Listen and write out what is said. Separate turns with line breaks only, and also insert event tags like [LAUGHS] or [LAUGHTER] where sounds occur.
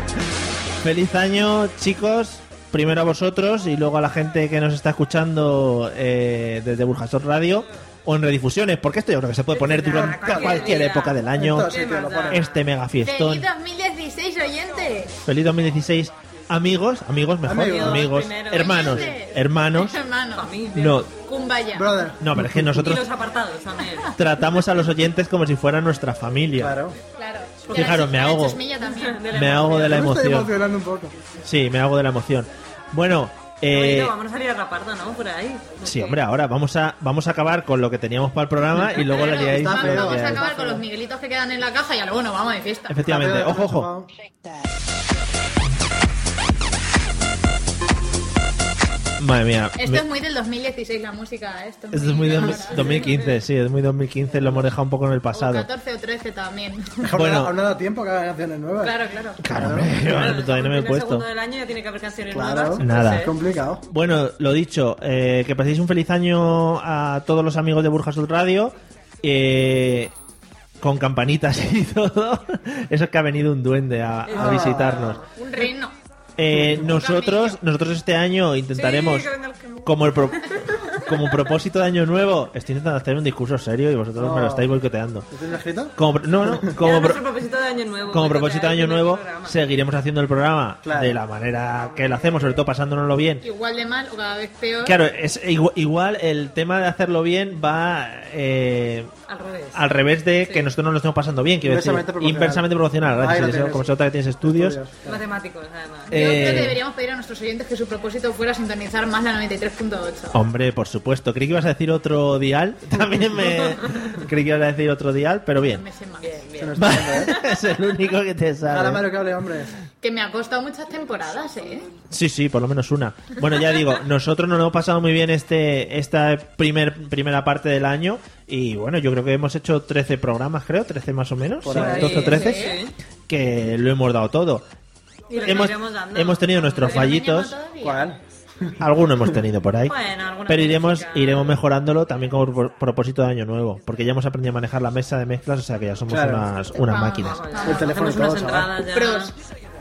Feliz año, chicos. Primero a vosotros y luego a la gente que nos está escuchando eh, desde Burjasot Radio o en redifusiones, porque esto yo creo que se puede poner durante
cualquier
cualquier
día.
época del año.
Esto sí que lo ponen.
Este mega
Feliz
fiestón.
2016, oyentes.
Feliz 2016. Amigos, amigos mejor, amigos,
Amigos, ¿eh?
primero.
hermanos, hermanos.
Hermano.
No,
Cumbaya.
Brother.
no, pero es que
Y
nosotros
los apartados
[LAUGHS]
también.
tratamos a los oyentes como si fuera nuestra familia.
Claro.
Claro.
Fijaros, me ahogo.
Chosmilla también.
Me hago de la
Yo me estoy
emoción.
emocionando un poco.
Sí, me hago de la emoción. Bueno, eh,
Bonito, vamos a salir a rapardo, ¿no? Por ahí.
sí, hombre, ahora vamos a vamos a acabar con lo que teníamos para el programa y luego la
Claro,
liáis.
está
lo
feo,
Vamos a
liáis.
acabar con los miguelitos que quedan en la caja y a lo bueno, vamos de fiesta.
Efectivamente, ojo, ojo. Madre mía.
Esto
me-
es muy del 2016 la música, ¿eh? esto.
Esto es muy
de
dos-
ahora. [LAUGHS]
2015, sí, es muy 2015, lo hemos dejado un poco en el
O
pasado.
14 o 13 también. [LAUGHS]
Bueno.
Bueno. Aún no da tiempo que hagan canciones nuevas.
claro, claro.
Claro, hombre, [LAUGHS] todavía no me he
El
puesto.
segundo del año ya tiene que haber canciones
Claro.
nuevas.
Nada.
Es complicado.
Bueno, lo dicho, eh, que paséis un feliz año a todos los amigos de Burjasot Radio, eh, con campanitas [LAUGHS] y todo. Eso es que ha venido un duende a,
Ah.
a visitarnos.
Un reino.
Eh, nosotros, nosotros este año intentaremos,
Sí, que venga el que-
como, el pro- como propósito de año nuevo, estoy intentando hacer un discurso serio y vosotros me lo estáis boicoteando.
¿Lo tienes escrito?
Como, pro-
[LAUGHS]
no, no,
Era
como, pro-
nuestro propósito de año nuevo.
como
Bueno,
propósito de
traer
año
un
nuevo,
programa.
seguiremos haciendo el programa
Claro.
de la manera que lo hacemos, sobre todo pasándonoslo bien.
Igual de mal o cada vez peor.
Claro, es igu- igual el tema de hacerlo bien va eh,
Al revés.
al revés de que nosotros nos lo estemos pasando bien, quiero decir,
Inversamente proporcional.
inversamente proporcional. Gracias,
Ahí lo
Eliseo,
tienes.
como se nota que tienes estudios.
Matemáticos, además.
Yo creo
Eh,
que deberíamos pedir a nuestros oyentes que su propósito fuera sintonizar más la 93.8.
Hombre, por supuesto. Creí que ibas a decir otro dial. [LAUGHS] También me creí que ibas a decir otro dial, pero bien. [LAUGHS]
Me sé más.
Se nos está yendo, ¿eh?
es el único que te
Nada
sale.
malo que hable, hombre.
Que me ha costado muchas temporadas, ¿eh?
Sí, sí, por lo menos una. Bueno, ya digo, nosotros nos lo hemos pasado muy bien este esta primer, primera parte del año y bueno, yo creo que hemos hecho 13 programas, creo, 13 más o menos,
Por
sí,
ahí.
12 o 13.
Sí.
que lo hemos dado todo.
Y lo
Hemos,
seguiremos dando.
hemos tenido nuestros fallitos. Algunos hemos tenido por ahí.
Bueno, alguna
pero iremos, iremos mejorándolo también con pro- propósito de año nuevo. Porque ya hemos aprendido a manejar la mesa de mezclas, o sea que ya somos
Claro.
unas, unas máquinas.
El teléfono y
Ah, Hacemos unas
todo, chaval.
entradas ya.